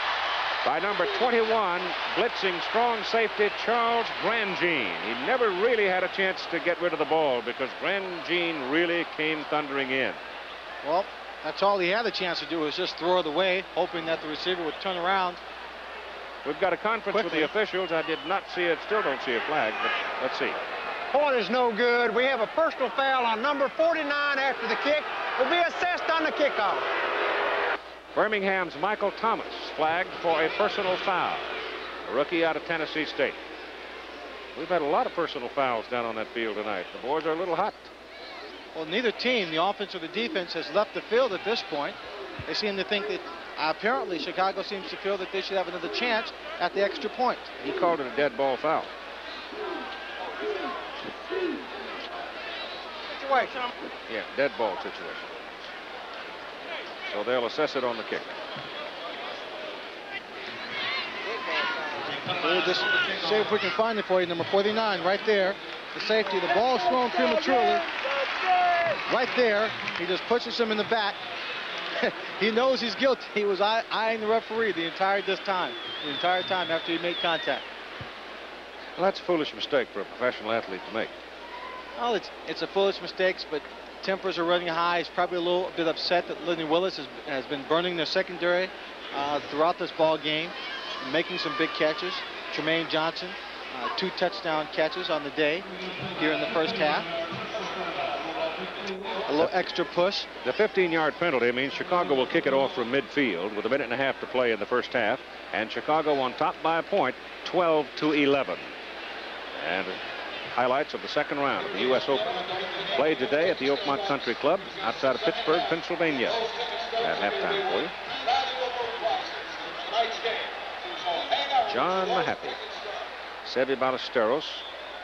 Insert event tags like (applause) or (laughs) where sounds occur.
by number 21, blitzing strong safety Charles Grandjean. He never really had a chance to get rid of the ball because Grandjean really came thundering in. Well, that's all he had a chance to do was just throw it away, hoping that the receiver would turn around. We've got a conference Quickly. with the officials. I did not see it, still don't see a flag, but let's see. Point is no good. We have a personal foul on number 49 after the kick. Will be assessed on the kickoff. Birmingham's Michael Thomas flagged for a personal foul. A rookie out of Tennessee State. We've had a lot of personal fouls down on that field tonight. The boys are a little hot. Well, neither team, the offense or the defense, has left the field at this point. They seem to think that uh, apparently Chicago seems to feel that they should have another chance at the extra point. He called it a dead ball foul. Situation. Yeah, dead ball situation. So they'll assess it on the kick. We'll just see if we can find it for you. Number 49 right there. The safety. The ball is thrown prematurely. Right there. He just pushes him in the back. (laughs) he knows he's guilty. He was eye- eyeing the referee the entire this time. The entire time after he made contact. Well, that's a foolish mistake for a professional athlete to make. Well, it's it's a foolish mistake, but tempers are running high. He's probably a little bit upset that Lenny Willis has, has been burning their secondary uh, throughout this ball game, making some big catches. Trumaine Johnson, uh, two touchdown catches on the day here in the first half. A little extra push. The 15-yard penalty means Chicago will kick it off from midfield with a minute and a half to play in the first half, and Chicago on top by a point, 12 to 11. And highlights of the second round of the U.S. Open. Played today at the Oakmont Country Club outside of Pittsburgh, Pennsylvania. At halftime for you. John Mahaffey. Seve Ballesteros